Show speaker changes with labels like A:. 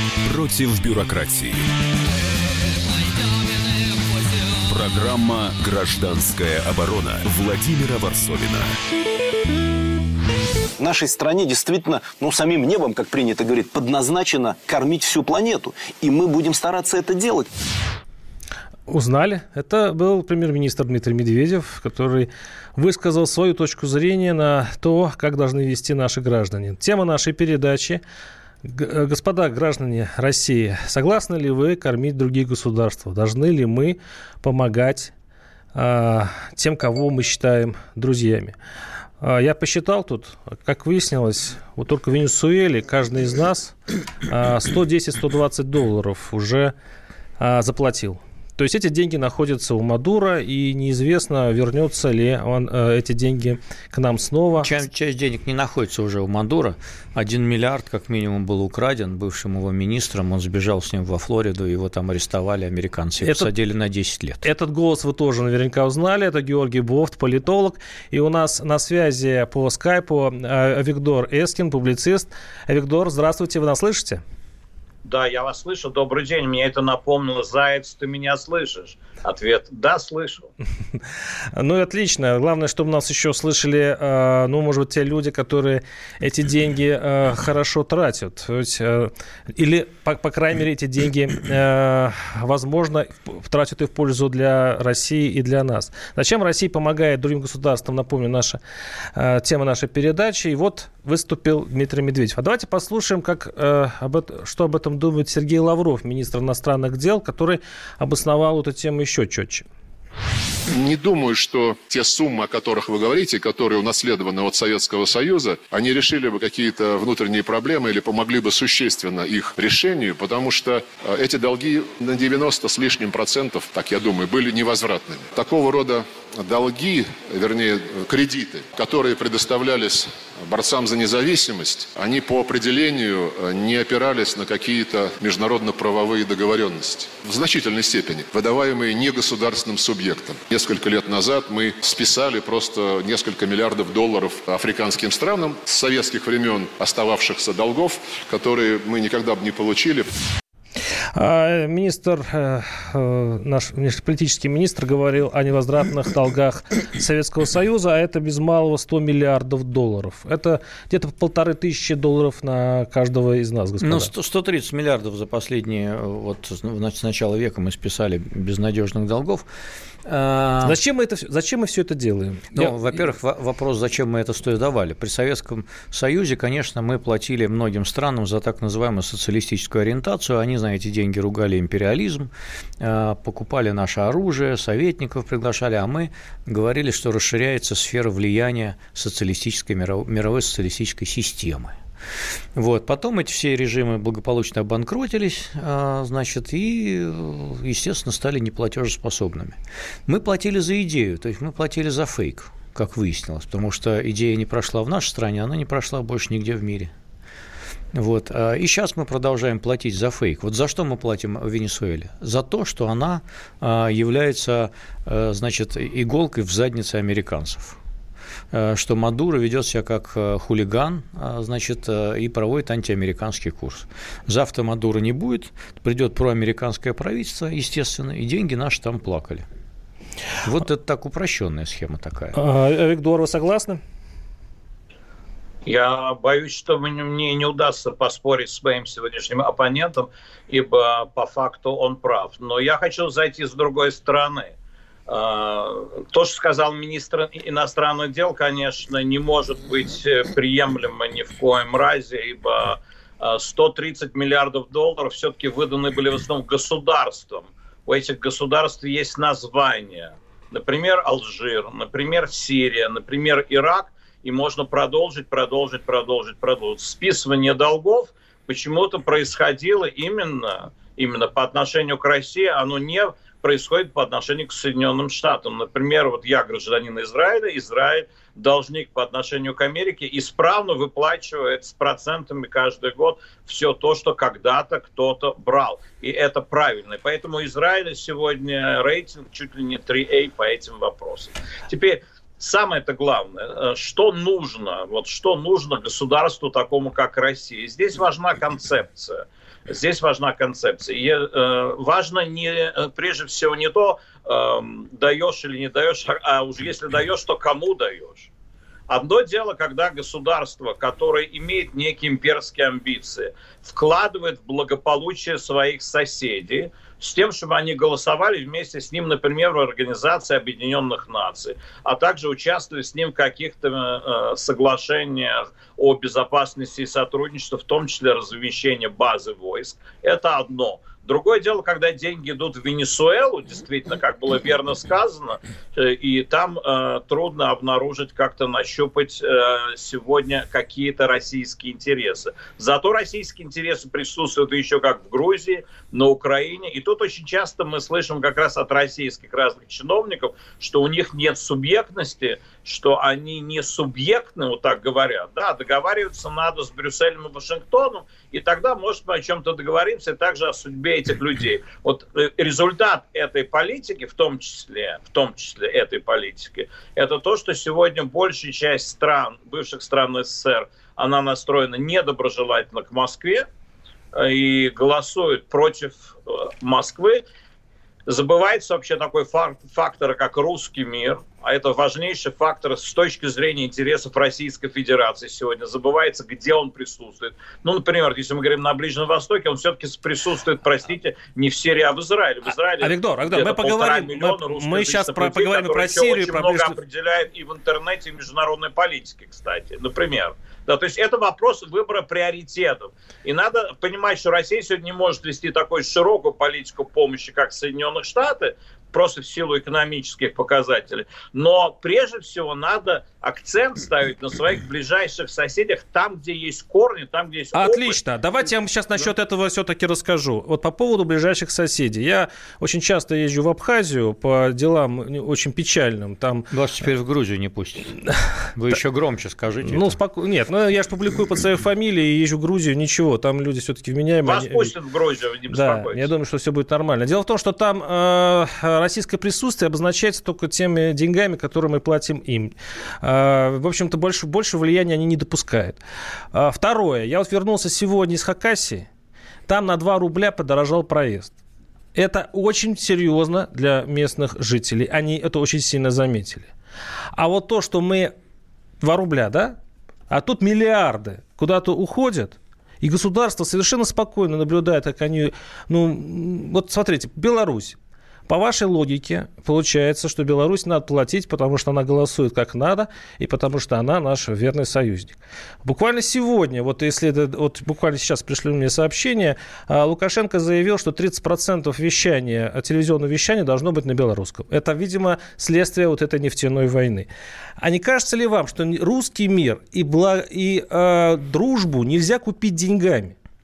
A: против бюрократии. Программа «Гражданская оборона» Владимира Варсовина.
B: В нашей стране действительно, ну, самим небом, как принято говорить, подназначено кормить всю планету. И мы будем стараться это делать.
C: Узнали. Это был премьер-министр Дмитрий Медведев, который высказал свою точку зрения на то, как должны вести наши граждане. Тема нашей передачи Господа граждане России, согласны ли вы кормить другие государства? Должны ли мы помогать э, тем, кого мы считаем друзьями? Э, я посчитал тут, как выяснилось, вот только в Венесуэле каждый из нас э, 110-120 долларов уже э, заплатил. То есть эти деньги находятся у Мадура, и неизвестно, вернется ли он, э, эти деньги к нам снова.
D: Часть, часть денег не находится уже у Мадура. Один миллиард, как минимум, был украден бывшим его министром. Он сбежал с ним во Флориду, его там арестовали американцы и этот, посадили на 10 лет.
C: Этот голос вы тоже наверняка узнали. Это Георгий Бофт, политолог. И у нас на связи по скайпу э, Виктор Эскин, публицист. Виктор, здравствуйте, вы нас слышите?
E: Да, я вас слышу. Добрый день. Мне это напомнило. Заяц, ты меня слышишь? Ответ – да, слышу.
C: Ну и отлично. Главное, чтобы нас еще слышали, э, ну, может быть, те люди, которые эти деньги э, хорошо тратят. Э, или, по, крайней мере, эти деньги, возможно, тратят и в пользу для России и для нас. Зачем Россия помогает другим государствам? Напомню, наша тема нашей передачи. И вот выступил Дмитрий Медведев. А давайте послушаем, как, об что об этом думает Сергей Лавров, министр иностранных дел, который обосновал эту тему еще четче.
F: Не думаю, что те суммы, о которых вы говорите, которые унаследованы от Советского Союза, они решили бы какие-то внутренние проблемы или помогли бы существенно их решению, потому что э, эти долги на 90 с лишним процентов, так я думаю, были невозвратными. Такого рода долги, вернее, кредиты, которые предоставлялись борцам за независимость, они по определению э, не опирались на какие-то международно-правовые договоренности. В значительной степени выдаваемые негосударственным субъектам. Несколько лет назад мы списали просто несколько миллиардов долларов африканским странам с советских времен остававшихся долгов, которые мы никогда бы не получили.
C: А, министр, э, э, наш политический министр говорил о невозвратных долгах Советского Союза, а это без малого 100 миллиардов долларов. Это где-то полторы тысячи долларов на каждого из нас, господа.
D: Ну, 130 миллиардов за последние, вот с начала века мы списали безнадежных долгов.
C: А, зачем мы, это, зачем мы все это делаем?
D: Ну, Я... во-первых, вопрос, зачем мы это стоит давали. При Советском Союзе, конечно, мы платили многим странам за так называемую социалистическую ориентацию. Они, знаете, деньги ругали империализм, а, покупали наше оружие, советников приглашали, а мы говорили, что расширяется сфера влияния социалистической, мировой социалистической системы. Вот. Потом эти все режимы благополучно обанкротились, а, значит, и, естественно, стали неплатежеспособными. Мы платили за идею, то есть мы платили за фейк, как выяснилось, потому что идея не прошла в нашей стране, она не прошла больше нигде в мире. Вот. А, и сейчас мы продолжаем платить за фейк. Вот за что мы платим в Венесуэле? За то, что она а, является, значит, иголкой в заднице американцев. Э, что Мадуро ведет себя как э, хулиган, а, значит, э, и проводит антиамериканский курс. Завтра Мадуро не будет, придет проамериканское правительство, естественно, и деньги наши там плакали. Вот это так упрощенная схема такая.
C: А, Виктор, вы согласны?
E: Я боюсь, что мне не удастся поспорить с моим сегодняшним оппонентом, ибо по факту он прав. Но я хочу зайти с другой стороны – а, то, что сказал министр иностранных дел, конечно, не может быть э, приемлемо ни в коем разе, ибо 130 а, миллиардов долларов все-таки выданы были в основном государством. У этих государств есть названия. Например, Алжир, например, Сирия, например, Ирак. И можно продолжить, продолжить, продолжить, продолжить. Списывание долгов почему-то происходило именно, именно по отношению к России. Оно не происходит по отношению к Соединенным Штатам. Например, вот я гражданин Израиля, Израиль должник по отношению к Америке исправно выплачивает с процентами каждый год все то, что когда-то кто-то брал. И это правильно. Поэтому Израиля сегодня рейтинг чуть ли не 3А по этим вопросам. Теперь самое-то главное, э, что нужно, вот что нужно государству такому, как Россия. Здесь важна концепция. Здесь важна концепция. И э, важно не, э, прежде всего не то, э, даешь или не даешь, а уж если даешь, то кому даешь. Одно дело, когда государство, которое имеет некие имперские амбиции, вкладывает в благополучие своих соседей – с тем, чтобы они голосовали вместе с ним, например, в Организации Объединенных Наций, а также участвовали с ним в каких-то э, соглашениях о безопасности и сотрудничестве, в том числе размещение базы войск. Это одно. Другое дело, когда деньги идут в Венесуэлу, действительно, как было верно сказано, э, и там э, трудно обнаружить, как-то нащупать э, сегодня какие-то российские интересы. Зато российские интересы присутствуют еще как в Грузии, на Украине. И тут очень часто мы слышим как раз от российских разных чиновников, что у них нет субъектности, что они не субъектны, вот так говорят. Да, договариваться надо с Брюсселем и Вашингтоном, и тогда, может, мы о чем-то договоримся, и также о судьбе этих людей. Вот э, результат этой политики, в том числе, в том числе этой политики, это то, что сегодня большая часть стран, бывших стран СССР, она настроена недоброжелательно к Москве э, и голосует против э, Москвы. Забывается вообще такой фактор, как русский мир, а это важнейший фактор с точки зрения интересов Российской Федерации сегодня. Забывается, где он присутствует. Ну, например, если мы говорим на Ближнем Востоке, он все-таки присутствует, простите, не в Сирии, а в Израиле. В Израиле
C: а, Виктор, Виктор мы поговорим, мы, мы сейчас про, людей, поговорим про Сирию.
E: Очень про много определяет и в интернете, и в международной политике, кстати. Например. Да, то есть это вопрос выбора приоритетов. И надо понимать, что Россия сегодня не может вести такую широкую политику помощи, как Соединенные Штаты, просто в силу экономических показателей. Но прежде всего надо акцент ставить на своих ближайших соседях, там, где есть корни, там, где есть
C: Отлично.
E: Опыт.
C: Давайте я вам сейчас насчет да. этого все-таки расскажу. Вот по поводу ближайших соседей. Я очень часто езжу в Абхазию по делам очень печальным. Там...
D: Вас теперь в Грузию не пустят. Вы еще громче скажите.
C: Ну, спокойно. Нет, ну я же публикую под своей фамилией и езжу в Грузию, ничего. Там люди все-таки вменяемые.
E: Вас пустят в Грузию, не
C: Да, я думаю, что все будет нормально. Дело в том, что там э, российское присутствие обозначается только теми деньгами, которые мы платим им. Э, в общем-то, больше, больше влияния они не допускают. Э, второе. Я вот вернулся сегодня из Хакасии. Там на 2 рубля подорожал проезд. Это очень серьезно для местных жителей. Они это очень сильно заметили. А вот то, что мы 2 рубля, да? А тут миллиарды куда-то уходят, и государство совершенно спокойно наблюдает, как они... Ну, вот смотрите, Беларусь. По вашей логике получается, что Беларусь надо платить, потому что она голосует как надо, и потому что она наш верный союзник. Буквально сегодня, вот если вот буквально сейчас пришли мне сообщение, а, Лукашенко заявил, что 30% вещания, телевизионного вещания должно быть на белорусском. Это, видимо, следствие вот этой нефтяной войны. А не кажется ли вам, что русский мир и, благ... и э, дружбу нельзя купить деньгами?